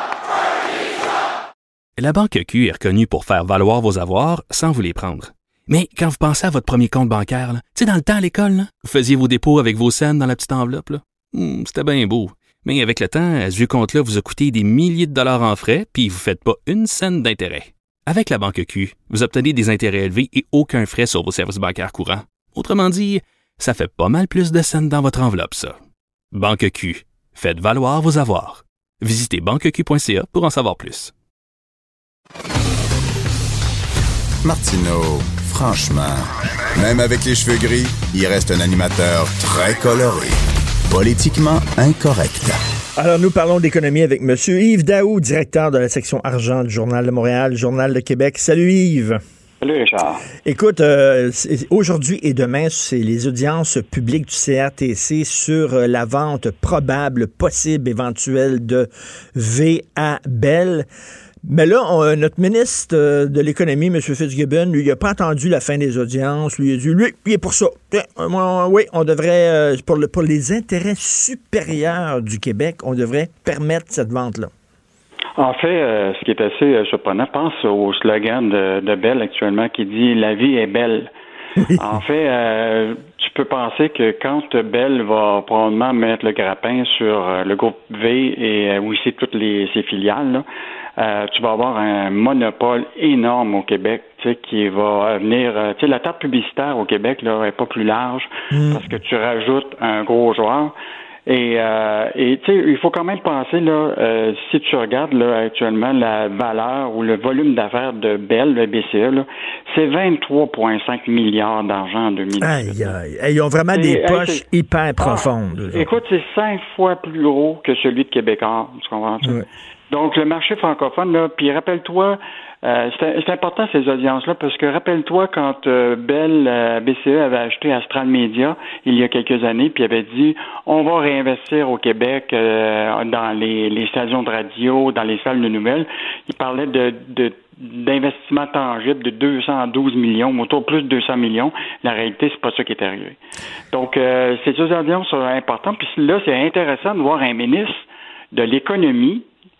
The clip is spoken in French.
La Banque Q est reconnue pour faire valoir vos avoirs sans vous les prendre. Mais quand vous pensez à votre premier compte bancaire, tu sais, dans le temps à l'école, vous faisiez vos dépôts avec vos scènes dans la petite enveloppe. Hmm, C'était bien beau. Mais avec le temps, à ce vieux compte-là vous a coûté des milliers de dollars en frais, puis vous ne faites pas une scène d'intérêt. Avec la Banque Q, vous obtenez des intérêts élevés et aucun frais sur vos services bancaires courants. Autrement dit, ça fait pas mal plus de scènes dans votre enveloppe, ça. Banque Q. Faites valoir vos avoirs. Visitez banqueq.ca pour en savoir plus. Martineau, franchement, même avec les cheveux gris, il reste un animateur très coloré. Politiquement incorrect. Alors, nous parlons d'économie avec M. Yves Daou, directeur de la section argent du Journal de Montréal, Journal de Québec. Salut Yves. Salut Richard. Écoute, euh, aujourd'hui et demain, c'est les audiences publiques du CRTC sur euh, la vente probable, possible, éventuelle de V à Bell. Mais là, euh, notre ministre de l'Économie, M. Fitzgibbon, lui, il n'a pas attendu la fin des audiences. Lui, il a dit, lui, il est pour ça. Oui, on devrait, pour les intérêts supérieurs du Québec, on devrait permettre cette vente-là. En fait, euh, ce qui est assez euh, surprenant, pense au slogan de, de Bell actuellement qui dit La vie est belle. En fait, euh, tu peux penser que quand Bell va probablement mettre le grappin sur euh, le groupe V et aussi toutes les, ses filiales, là, euh, tu vas avoir un monopole énorme au Québec, tu sais, qui va venir. tu sais, la table publicitaire au Québec là est pas plus large parce que tu rajoutes un gros joueur. Et, euh, et tu sais, il faut quand même penser là, euh, si tu regardes là actuellement la valeur ou le volume d'affaires de Bell, le BCE, là, c'est 23,5 milliards d'argent en 2018. Aïe, aïe. Hey, Ils ont vraiment des poches hyper Ah, profondes. écoute, c'est cinq fois plus gros que celui de Québécois. Tu comprends? Ouais. Donc, le marché francophone, là, puis rappelle-toi, euh, c'est important ces audiences-là, parce que rappelle-toi quand euh, Bell, euh, BCE avait acheté Astral Media il y a quelques années, puis avait dit on va réinvestir au Québec dans les, les stations de radio, dans les salles de nouvelles. Il parlait de, de d'investissement tangible de 212 millions, autour de plus de 200 millions. La réalité, c'est pas ça qui est arrivé. Donc, ces deux audiences sont importantes. Puis là, c'est intéressant de voir un ministre de l'économie